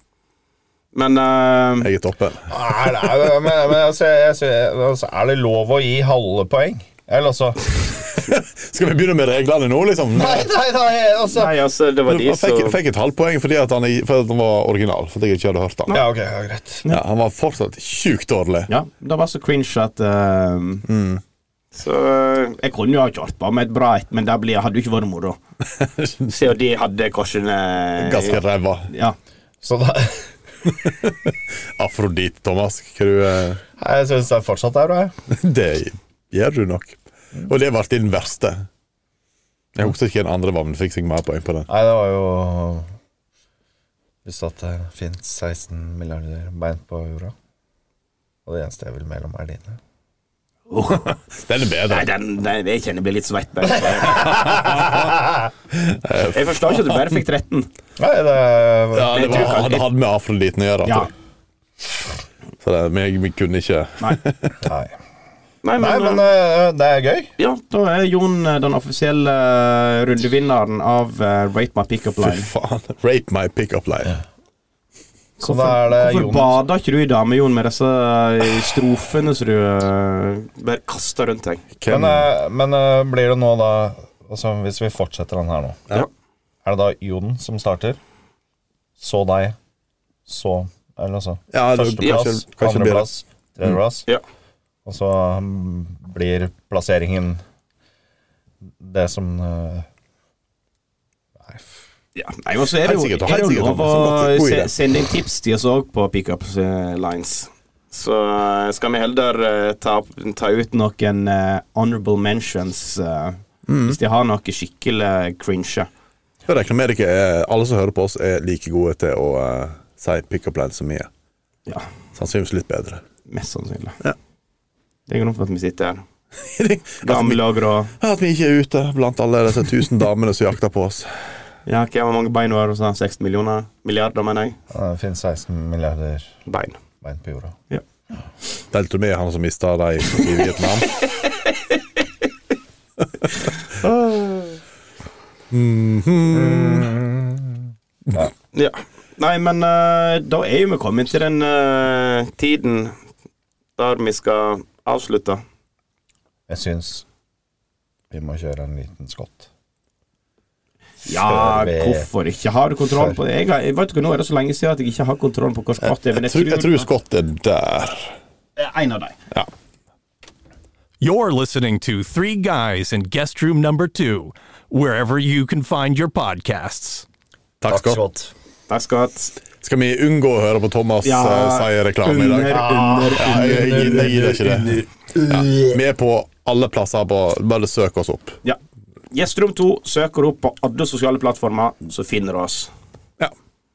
Men eh, Jeg er toppen. Nei, nei, men, men altså, jeg, jeg, altså, er det lov å gi halve poeng? Eller altså Skal vi begynne med reglene nå, liksom? Nei, nei, nei, altså Nei, altså, det var de Han fikk, som fikk et halvt poeng fordi at han, i- for at han var original. Fordi jeg ikke hadde hørt han. Ja, ok, ja, greit. Ja, han var fortsatt sjukt dårlig. Ja, det var så cringe at eh, Mm. Så eh, jeg kunne jo ha kjørt på med et bra et, men det ble- hadde jo ikke vært moro. Se, og de hadde kanskje en, eh, Ganske ræva. Ja. Så da, Afrodit, Thomas. Hva du, eh, Nei, jeg syns det fortsatt er bra. jeg. det gjør du nok. Og det ble den verste. Jeg husker ikke den andre var, men fikk sikkert mer poeng på den. Nei, det var jo Hvis at det fins 16 milliarder bein på jorda, og det eneste jeg vil melde om, er dine. Den er Nei, bedre. den, den, jeg kjenner jeg blir litt svett. Bare. Jeg forstår ikke at du bare fikk 13. Nei, det er Ja, det var, hadde, hadde med Afroditen å gjøre. Ja. tror jeg. Så det, vi, vi kunne ikke Nei, Nei, men, Nei men eh, eh, det er gøy. ja, da er Jon eh, den offisielle eh, rundevinneren av eh, Rate My Pickup Fy Line. faen. Rape my pickup line. Så da er det Hvorfor Jon bada ikke du i dag med Jon med disse eh, strofene som du eh, bare kasta rundt deg? Hvem, Men, eh, men eh, blir det nå da Altså Hvis vi fortsetter den her nå, Ja. er det da Jon som starter? Så deg, så Eller altså ja, det, Førsteplass, kanskje, Mm. kanskje blir det andreplass, tredjeplass. Ja. Og så mm, blir plasseringen det som eh, Nei, f- Ja, nei, og så er det jo, Helt sikkert, er det helt jo sikkert, lov å Thomas. God se, idé. sende inn tips til oss òg på pickup eh, lines. Så eh, skal vi heller eh, ta, opp- ta ut noen eh, honorable mentions, eh, Mm. hvis de har noe skikkelig cringe. Jeg regner med dere er, eh, alle som hører på oss, er like gode til å eh, si pickup line som vi er. Ja, Sannsynligvis litt bedre. mest sannsynlig. Ja. Det er grunnen for at vi sitter her. at, vi, Gamle og grå. at vi ikke er ute blant alle disse tusen damene som jakter på oss. Ja, hva hvor mange bein var det? sa han? 60 millioner? Milliarder, mener jeg. det finnes 16 milliarder Bein. bein på jorda. Delte du med han som mista de i Vietnam? Ja. Nei, men eh, da er jo vi kommet til den eh, tiden der vi skal avslutte. Jeg syns vi må kjøre en liten skott. Ja, Før vi- hvorfor ikke? Har du kontroll Før. på det? Jeg, har- jeg vet ikke, Nå er det så lenge siden at jeg ikke har kontroll på hvor sport det er. Men jeg Jeg tror, jeg tror tror Scott er der. en av dem. You're listening to Three Guys in Guest Room Number Two, wherever you can find your podcasts. Takk, Scott. Takk skal du ha. Skal vi unngå å høre på Thomas ja, Ja, si reklame i Under, dag? Ah. under, Ja, jeg, jeg, gidder- jeg gidder ikke det. Ja. Vi er på alle plasser. På, bare søk oss opp. Ja. Gjesterom 2 søker opp på alle sosiale plattformer, så finner du oss. Ja.